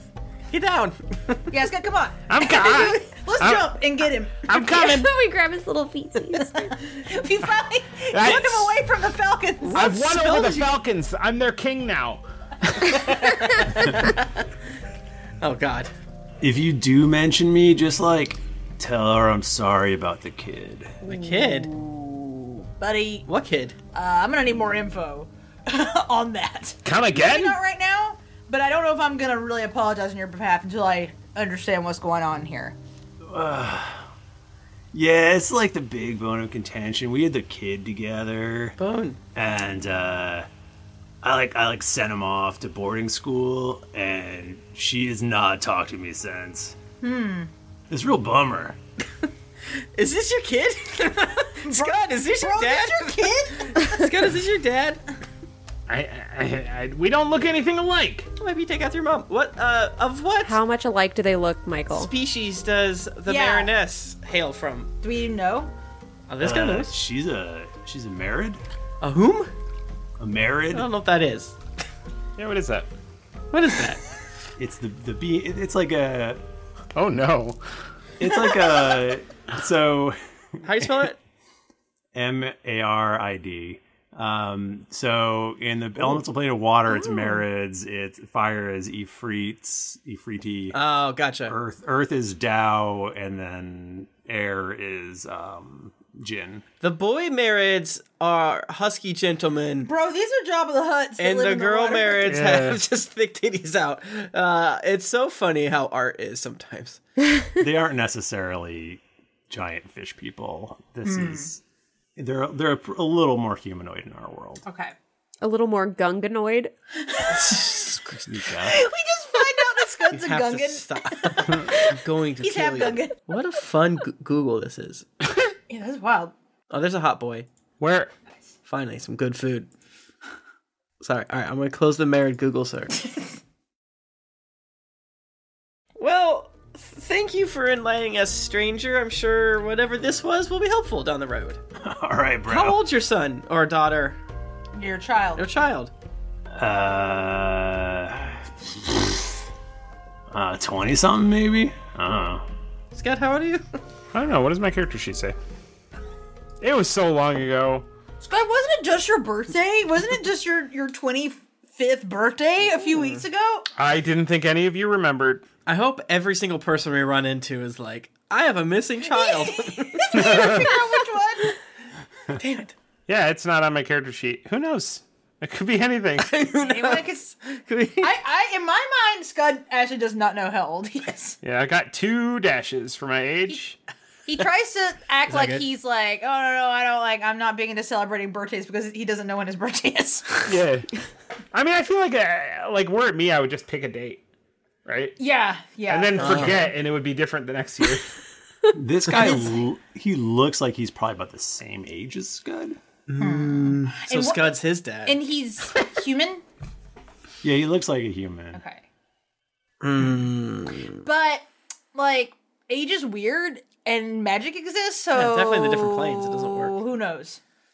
Get down. Yeah, Scott, come on. I'm caught. Let's I'm- jump and get him. I'm coming. we grab his little feetsies. we finally That's- took him away from the Falcons. I've won over the Falcons. I'm their king now. Oh God. If you do mention me, just like tell her I'm sorry about the kid. The kid. Buddy, What kid? uh, I'm gonna need more info on that. Come Maybe not right now, but I don't know if I'm gonna really apologize on your behalf until I understand what's going on here. Yeah, it's like the big bone of contention. We had the kid together. Bone. and uh, I like I like sent him off to boarding school, and she has not talked to me since. Hmm. It's a real bummer. Is this your kid? Scott, is this your Bro, dad? this your kid? Scott, is this your dad? I, I, I, we don't look anything alike. Maybe take out your mom. What? Uh, of what How much alike do they look, Michael? species does the Yeah. Baroness hail from? Do we know? Oh, this guy Uh, knows. She's a she's a married, A whom? a I married. don't know what that is. Yeah, what is that? What is that? It's the the bee. it- It's like a Oh no. it's like a so How do you spell it? M A R I D. Um, so in the elemental plane of water, it's marids. It's fire is Ifrits, Ifriti. Oh, gotcha. Earth Earth is Tao, and then air is um Jin. The boy marrieds are husky gentlemen, Bro, these are Job of the Huts. that and live the in girl water. marrieds Yeah. have just thick titties out. Uh, it's so funny how art is sometimes. They aren't necessarily giant fish people. This is they're they're a, a little more humanoid in our world. Okay. A little more gunganoid. Nika. We just find out that Scott's a Have to Gungan. stop. I'm going to He's half kill you. Gungan. What a fun Go- Google this is. Yeah, that's wild. Oh, there's a hot boy. Where? Finally, some good food. Sorry. All right, I'm going to close the married Google search. well, th- thank you for enlightening us, stranger. I'm sure whatever this was will be helpful down the road. All right, bro. How old's your son or daughter You're a child. or child? Uh, uh, twenty something maybe. I don't know. Scott, how old are you? I don't know. What does my character sheet say? It was so long ago. Scott, wasn't it just your birthday? Wasn't it just your your 25th birthday a few weeks ago? I didn't think any of you remembered. I hope every single person we run into is like, I have a missing child. Figure out which one. Damn it. Yeah, it's not on my character sheet. Who knows? It could be anything. Anyone that gets- Could we- I, I, in my mind, Scott actually does not know how old he is. yeah, I got two dashes for my age. He tries to act like good? he's like, oh no no, I don't like. I'm not big into celebrating birthdays because he doesn't know when his birthday is. Yeah. I mean, I feel like uh, like were it me, I would just pick a date, right? yeah, yeah. And then forget, and it would be different the next year. This guy, l- he looks like he's probably about the same age as Scud. so and what- Scud's his dad. and he's human. Yeah, he looks like a human. Okay. Hmm. But like, age is weird, and magic exists. So Yeah, definitely the different planes, it doesn't work. Who knows?